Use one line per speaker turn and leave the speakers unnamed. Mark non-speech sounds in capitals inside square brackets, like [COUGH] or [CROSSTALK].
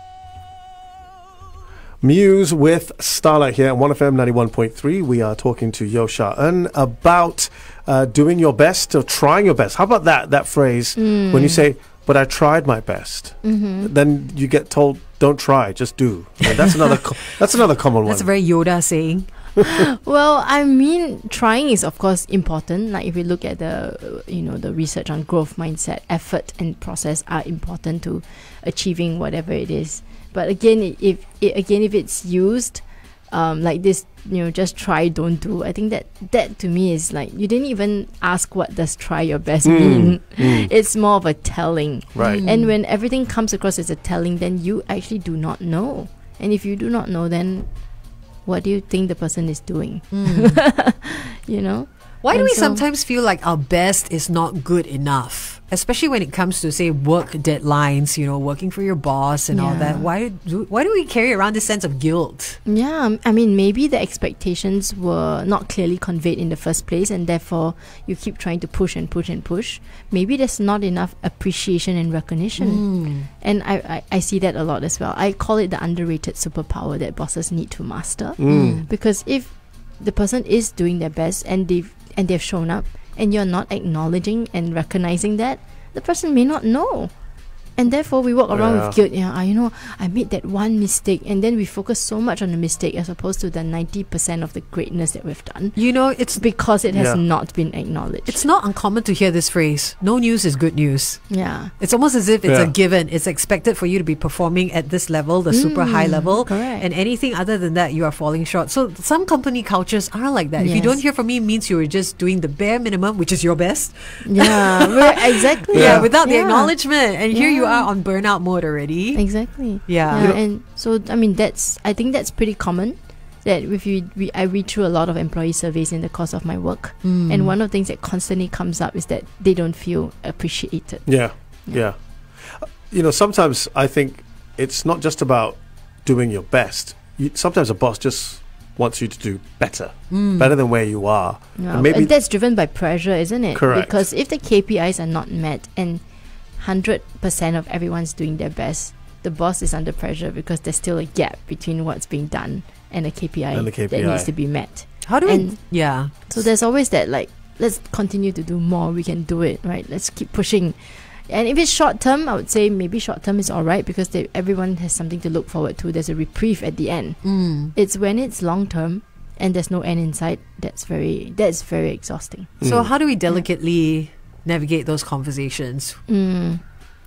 Muse with Starlight here on 1FM 91.3. We are talking to Yeo Sha En about uh, doing your best or trying your best. How about that, that phrase when you say, but I tried my best? Then you get told, don't try, just do. Yeah, that's another [LAUGHS] that's another common one.
That's a very Yoda saying. [LAUGHS]
Well, I mean, trying is of course important. Like if we look at the, you know, the research on growth mindset, effort and process are important to achieving whatever it is. But again, if i again if it's used, um, like this, you know, just try, don't do. I think that that to me is like you didn't even ask what does try your best
Mm,
mean.
mm, [LAUGHS]
It's more of a telling.
right.
And when everything comes across as a telling, then you actually do not know. And if you do not know, then what do you think the person is doing? [LAUGHS] you know?
Why do we
so-
sometimes feel like our best is not good enough? Especially when it comes to say work deadlines, you know, working for your boss and all that. Why do why do we carry around this sense of guilt?
Yeah, um, I mean, maybe the expectations were not clearly conveyed in the first place, and therefore you keep trying to push and push and push. Maybe there's not enough appreciation and recognition. And I, I, I see that a lot as well. I call it the underrated superpower that bosses need to master.
Mm.
Because if the person is doing their best and they've and they've shown up and you're not acknowledging and recognizing that, the person may not know. And therefore we walk around
Yeah.
with guilt. Yeah, I you know, I made that one mistake and then we focus so much on the mistake as opposed to the ninety percent of the greatness that we've done.
You know, it's
Because it has
Yeah.
not been acknowledged.
it's not uncommon to hear this phrase. No news is good news.
yeah.
It's almost as if it's a given. It's expected for you to be performing at this level, the super high
Mm,
level.
correct.
And anything other than that, you are falling short. So some company cultures are like that. If you don't hear from me, it means you were just doing the bare minimum, which is your best.
Yeah, [LAUGHS] exactly.
Yeah, without the
Yeah.
acknowledgement. And here you
Yeah.
are on burnout mode already.
Exactly.
Yeah.
Yeah,
You know-
and so I mean that's I think that's pretty common. That if you we, I read through a lot of employee surveys in the course of my work,
Mm.
and one of the things that constantly comes up is that they don't feel appreciated.
Yeah,
Yeah.
yeah. Uh, You know, sometimes I think it's not just about doing your best. You, sometimes a boss just wants you to do better,
Mm.
better than where you are.
Yeah,
And maybe-
and that's driven by pressure, isn't it?
Correct.
Because if the KPIs are not met and hundred percent of everyone's doing their best, the boss is under pressure because there's still a gap between what's being done and the KPI,
And the
that needs to be met.
How do we? yeah.
So there's always that like, let's continue to do more. We can do it, right? Let's keep pushing. And if it's short term, I would say maybe short term is all right because they, everyone has something to look forward to. There's a reprieve at the end.
Mm.
It's when it's long term and there's no end in sight. That's very that's very exhausting.
So
Mm.
how do we delicately navigate those conversations
Mm.